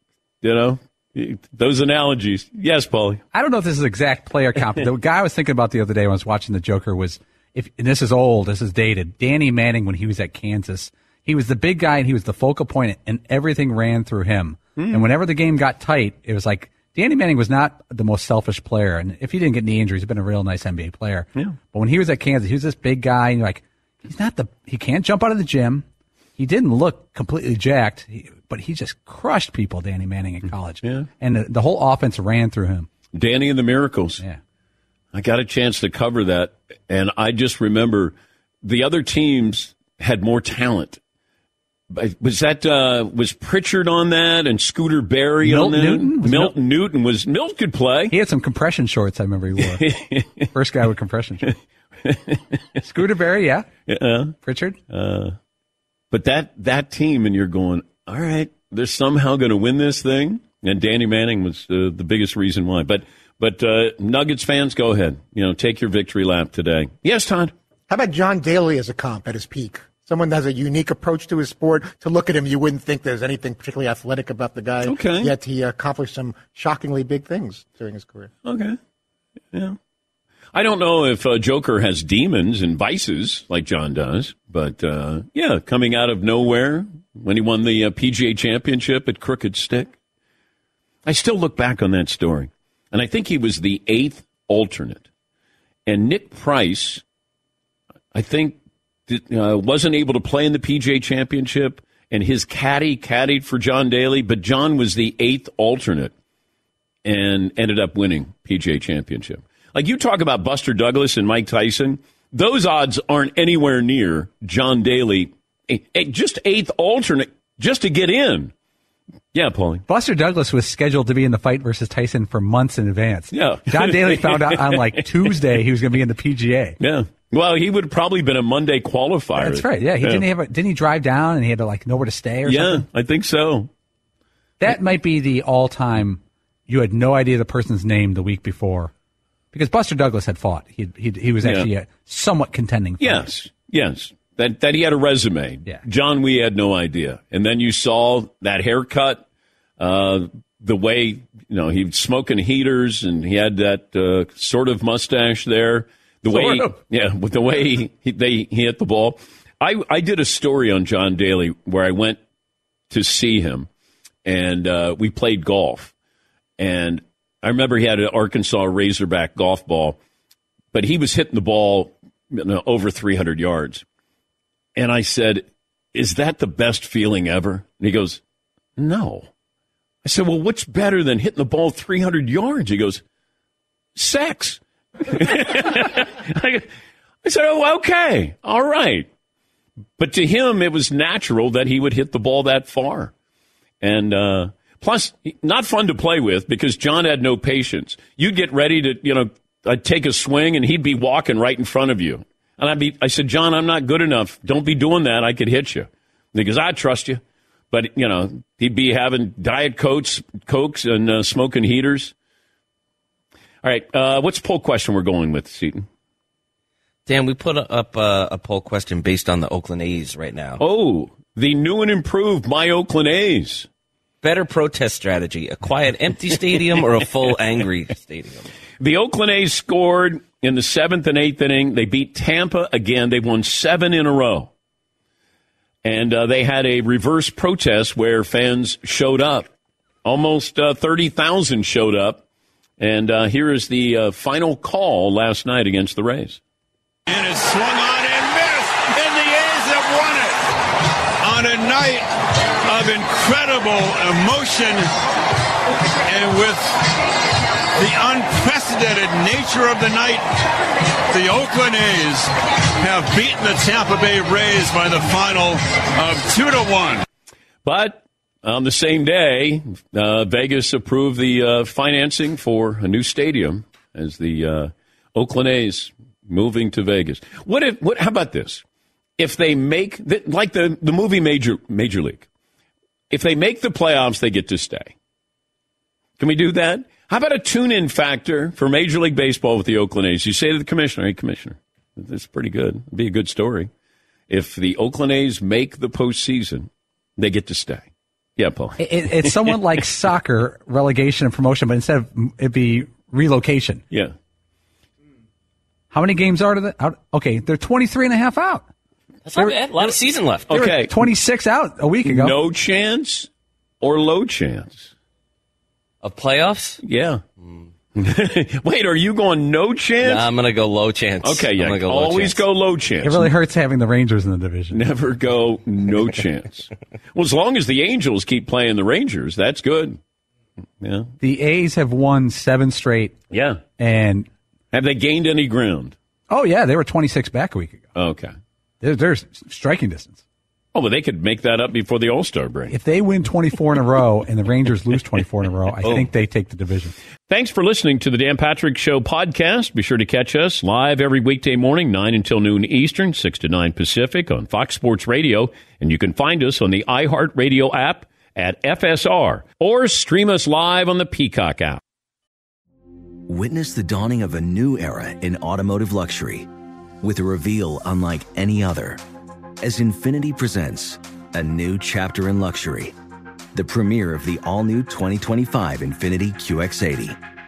You know, those analogies. Yes, Paulie. I don't know if this is exact player comp. the guy I was thinking about the other day when I was watching the Joker was if and this is old, this is dated. Danny Manning when he was at Kansas, he was the big guy and he was the focal point, and everything ran through him. And whenever the game got tight, it was like Danny Manning was not the most selfish player, and if he didn't get any injuries, he's been a real nice NBA player. Yeah. But when he was at Kansas, he was this big guy, and you're like, he's not the he can't jump out of the gym. He didn't look completely jacked, but he just crushed people. Danny Manning in college, Yeah. and the, the whole offense ran through him. Danny and the Miracles. Yeah. I got a chance to cover that, and I just remember the other teams had more talent. But Was that uh, was Pritchard on that and Scooter Barry on Milton that? Newton? Was Milton Newton was Milton could play. He had some compression shorts. I remember he wore. First guy with compression shorts. Scooter Barry, yeah. Yeah. Pritchard. Uh, But that that team, and you're going, all right, they're somehow going to win this thing. And Danny Manning was uh, the biggest reason why. But but uh, Nuggets fans, go ahead. You know, take your victory lap today. Yes, Todd. How about John Daly as a comp at his peak? Someone that has a unique approach to his sport. To look at him, you wouldn't think there's anything particularly athletic about the guy. Okay. Yet he accomplished some shockingly big things during his career. Okay. Yeah. I don't know if uh, Joker has demons and vices like John does, but uh, yeah, coming out of nowhere when he won the uh, PGA Championship at Crooked Stick. I still look back on that story, and I think he was the eighth alternate. And Nick Price, I think, uh, wasn't able to play in the PGA Championship, and his caddy caddied for John Daly, but John was the eighth alternate and ended up winning PGA Championship. Like you talk about Buster Douglas and Mike Tyson, those odds aren't anywhere near John Daly, just eighth alternate just to get in. Yeah, Paulie. Buster Douglas was scheduled to be in the fight versus Tyson for months in advance. Yeah. John Daly found out on like Tuesday he was going to be in the PGA. Yeah. Well, he would have probably been a Monday qualifier. That's right. Yeah, he didn't have. A, didn't he drive down and he had to like nowhere to stay or Yeah, something? I think so. That might be the all-time. You had no idea the person's name the week before, because Buster Douglas had fought. He he, he was Yeah. actually a somewhat contending. Yes, yes. That that he had a resume. Yeah. John, we had no idea. And then you saw that haircut, uh, the way you know he was smoking heaters and he had that uh, sort of mustache there. The way, yeah, with the way he, he, they he hit the ball. I I did a story on John Daly where I went to see him, and uh, we played golf. And I remember he had an Arkansas Razorback golf ball, but he was hitting the ball you know, over 300 yards. And I said, Is that the best feeling ever? And he goes, No. I said, Well, what's better than hitting the ball 300 yards? He goes, Sex. I said, Oh, okay. All right. But to him, it was natural that he would hit the ball that far. And uh, plus, not fun to play with because John had no patience. You'd get ready to, you know, I'd take a swing and he'd be walking right in front of you. And I'd be, I said, John, I'm not good enough. Don't be doing that. I could hit you. Because I trust you. But, you know, he'd be having Diet Cokes, Cokes and uh, smoking heaters. All right. Uh, what's poll question we're going with, Seton? Dan, we put up uh, a poll question based on the Oakland A's right now. Oh, the new and improved My Oakland A's. Better protest strategy: a quiet, empty stadium or a full, angry stadium? The Oakland A's scored in the seventh and eighth inning. They beat Tampa again. They won seven in a row. And uh, they had a reverse protest where fans showed up. Almost uh, 30,000 showed up. And uh, here is the uh, final call last night against the Rays. And it's swung on and missed, and the A's have won it on a night of incredible emotion and with the unprecedented nature of the night. The Oakland A's have beaten the Tampa Bay Rays by the final of two to one. But on the same day, uh, Vegas approved the uh, financing for a new stadium as the uh, Oakland A's moving to Vegas. What if? What? How about this? If they make the, like the the movie Major Major League, if they make the playoffs, they get to stay. Can we do that? How about a tune-in factor for Major League Baseball with the Oakland A's? You say to the commissioner, "Hey, commissioner, this is pretty good. It'd be a good story. If the Oakland A's make the postseason, they get to stay." Yeah, Paul. It, it's somewhat like soccer relegation and promotion, but instead of it'd be relocation. Yeah. How many games are there? Out? Okay, they're 23 and a half out. That's not bad. A lot of season left. Okay. 26 out a week ago. No chance or low chance? Of playoffs? Yeah. Wait, are you going no chance? Nah, I'm going to go low chance. okay, yeah. I'm gonna go low Always chance. go low chance. It really hurts having the Rangers in the division. Never go no chance. well, as long as the Angels keep playing the Rangers, that's good. Yeah. The A's have won seven straight, Yeah. and Have they gained any ground? oh yeah, they were 26 back a week ago. Okay. They're, they're striking distance. Oh, but they could make that up before the All Star break. If they win 24 in a row and the Rangers lose 24 in a row, I Oh. think they take the division. Thanks for listening to the Dan Patrick Show podcast. Be sure to catch us live every weekday morning, 9 until noon Eastern, 6 to 9 Pacific on Fox Sports Radio. And you can find us on the iHeartRadio app at FSR or stream us live on the Peacock app. Witness the dawning of a new era in automotive luxury with a reveal unlike any other as Infiniti presents a new chapter in luxury, the premiere of the all new 2025 Infiniti QX80.